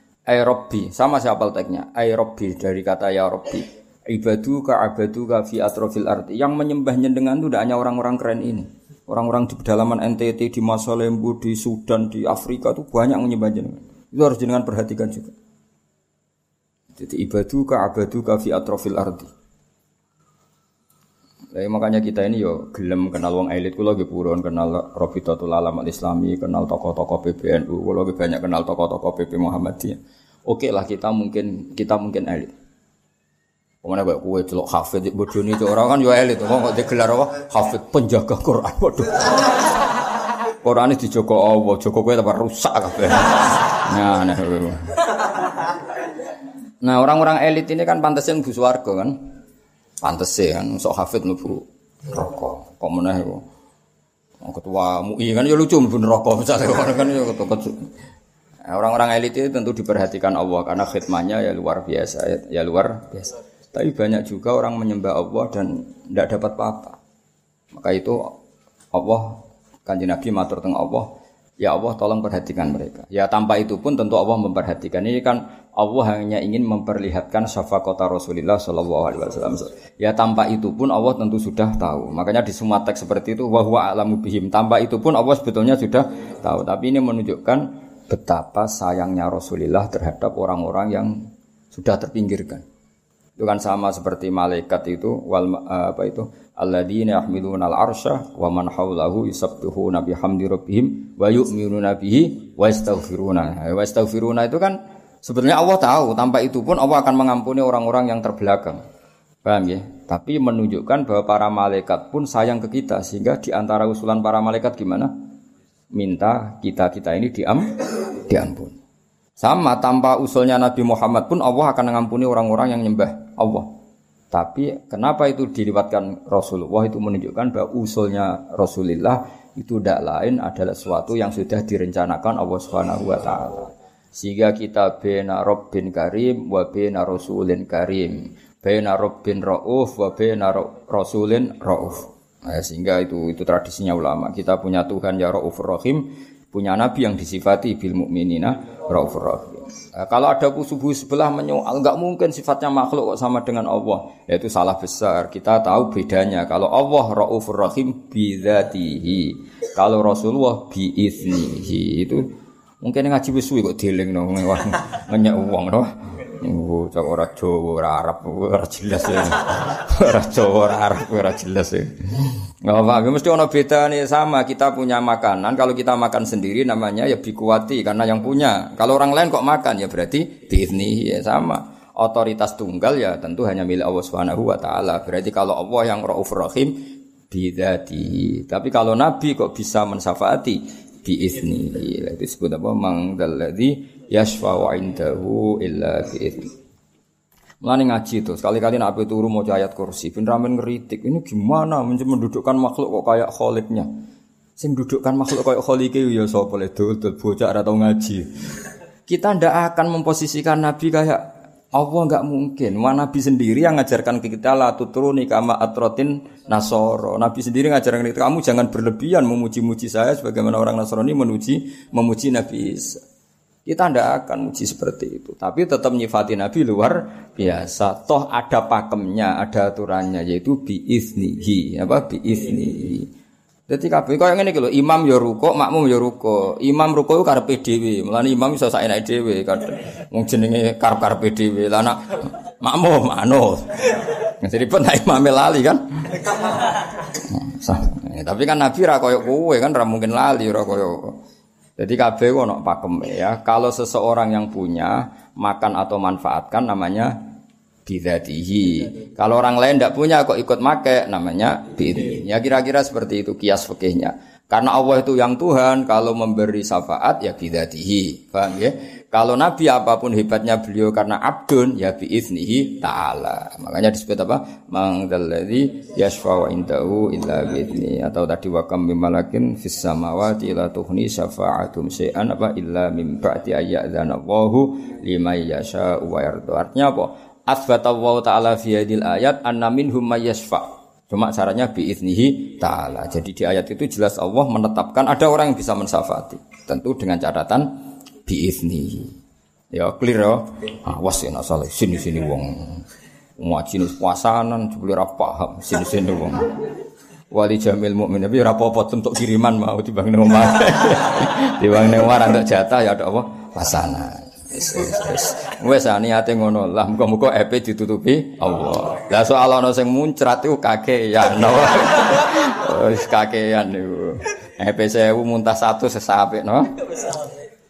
Ay Robbi, sama siapa teknya? Ay Robbi dari kata ya Robbi. Ibadu ka abadu ka fi atrofil arti. Yang menyembahnya dengan itu tidak hanya orang-orang keren ini. Orang-orang di pedalaman NTT, di Masalembu, di Sudan, di Afrika itu banyak menyembah jenengan. Itu harus jenengan perhatikan juga. Jadi ibadu ka abadu ka fi atrofil ardi. Jadi makanya kita ini yo gelem kenal wong elit kula nggih purun kenal Rabitatul Alam Al Islami, kenal tokoh-tokoh PBNU, kula nggih banyak kenal tokoh-tokoh PP Muhammadiyah. Oke lah kita mungkin kita mungkin elit. Ke mana kayak kue celok hafid bodoh ini orang kan juga elit, kok digelar apa hafid penjaga Quran bodoh. Quran ini dijogo Allah, jogo kue tambah rusak kabeh. Nah, nah, nah orang-orang elit ini kan pantasnya nunggu suarga kan, pantas kan, sok hafid nunggu rokok, kok mana itu? Ketua MUI kan ya lucu nunggu rokok misalnya kan ya ketua Orang-orang elit itu tentu diperhatikan Allah karena khidmahnya ya luar biasa, ya luar biasa. Tapi banyak juga orang menyembah Allah dan tidak dapat apa-apa. Maka itu Allah kanji Nabi matur tengah Allah, ya Allah tolong perhatikan mereka. Ya tanpa itu pun tentu Allah memperhatikan. Ini kan Allah hanya ingin memperlihatkan kota Rasulullah Shallallahu Alaihi Wasallam. Ya tanpa itu pun Allah tentu sudah tahu. Makanya di semua teks seperti itu wahwa alamu bihim. Tanpa itu pun Allah sebetulnya sudah tahu. Tapi ini menunjukkan betapa sayangnya Rasulullah terhadap orang-orang yang sudah terpinggirkan. Itu kan sama seperti malaikat itu wal apa itu alladzina yahmiluna al-arsya wa man haulahu yusabbihuna bihamdi rabbihim wa yu'minuna bihi wa yastaghfiruna. Wa yastaghfiruna itu kan sebenarnya Allah tahu tanpa itu pun Allah akan mengampuni orang-orang yang terbelakang. Paham ya? Tapi menunjukkan bahwa para malaikat pun sayang ke kita sehingga di antara usulan para malaikat gimana? Minta kita-kita ini diam diampuni. Sama tanpa usulnya Nabi Muhammad pun Allah akan mengampuni orang-orang yang nyembah Allah. Tapi kenapa itu diriwatkan Rasulullah itu menunjukkan bahwa usulnya Rasulullah itu tidak lain adalah sesuatu yang sudah direncanakan Allah Subhanahu wa taala. Sehingga kita bena Rabbin Karim wa bena Rasulin Karim. Bena Rabbin Rauf wa bena Rasulin Rauf. Nah, sehingga itu itu tradisinya ulama. Kita punya Tuhan ya Rauf Rahim, punya nabi yang disifati bil mukminina. Nah, kalau ada subuh sebelah menyoal, enggak mungkin sifatnya makhluk kok sama dengan Allah. Ya, itu salah besar. Kita tahu bedanya. Kalau Allah raufur rahim bidzatihi. Kalau Rasulullah biiznihi. Itu mungkin ngaji wis kok dieling no ngenyek wong no. Oh, cok ora Jawa, ora Arab, ora jelas ya. Ora Jawa, ora Arab, ora jelas ya. Enggak apa mesti ono beda nih sama kita punya makanan. Kalau kita makan sendiri namanya ya bikuati karena yang punya. Kalau orang lain kok makan ya berarti biizni ya sama. Otoritas tunggal ya tentu hanya milik Allah Subhanahu wa taala. Berarti kalau Allah yang Raufur Rahim bidati. Tapi kalau Nabi kok bisa mensafaati biizni. Itu disebut apa? Mangdalladzi yashfa'u indahu illa bi'idni. Mulane ngaji itu, sekali-kali nak turu mau ayat kursi, ben ramen ngeritik. Ini gimana mendudukkan makhluk kok kayak kholiknya? Sing dudukkan makhluk kayak kholike ya sapa le dul bocah ora tau ngaji. Kita ndak akan memposisikan Nabi kayak Allah nggak mungkin. Wah, Nabi sendiri yang ngajarkan kita la tutruni kama atrotin nasoro. Nabi sendiri ngajarkan kita kamu jangan berlebihan memuji-muji saya sebagaimana orang Nasrani memuji memuji Nabi Isa. Kita tidak akan muji seperti itu. Tapi tetap nyifati Nabi luar biasa. Toh ada pakemnya, ada aturannya yaitu biiznihi. Apa biiznihi. Jadi kabeh kaya ngene iki lho, imam ya ruko, makmum ya ruko. Imam ruko iku karepe dhewe. Mulane imam iso saenake dhewe kadang wong jenenge karep-karepe dhewe. Lah nak makmum anu. Jadi pun imam lali kan. Sah. Tapi kan Nabi ra koyo kowe kan ra mungkin lali ra koyo jadi kabeh ono pakem ya. Kalau seseorang yang punya makan atau manfaatkan namanya bidatihi. Kalau orang lain tidak punya kok ikut make namanya biidni. Ya kira-kira seperti itu kias fikihnya. Karena Allah itu yang Tuhan, kalau memberi syafaat ya bidatihi. Paham ya? Kalau Nabi apa pun hebatnya beliau karena abdun ya biiznihi ta'ala. Makanya disebut apa? Mangdalladzi yashfa'u indahu illa biizni. Atau tadi wakam mimalakin fis samawati la tuhni syafa'atum syai'an apa illa mim ba'di ayyadzana Allahu liman yasha'u wa yardu. Artinya apa? Asbata Allah ta'ala fi hadil ayat anna minhum may yashfa'. Cuma caranya biiznihi ta'ala. Jadi di ayat itu jelas Allah menetapkan ada orang yang bisa mensafati. Tentu dengan catatan biiznihi. Ya clear ya. Awas ya salah sini-sini wong. Ngaji nih puasanan jebule ra paham sini-sini wong. Wali jamil mukmin tapi ora apa-apa untuk kiriman mau dibang nang omah. dibang nang omah untuk jatah ya ada apa? Pasangan. Wis wis wis. Wis ah, niate ngono lah muga-muga epe ditutupi Allah. Lah soal ana sing muncrat iku kakean. Wis kakean niku. Epe 1000 muntah 1 sesapik no.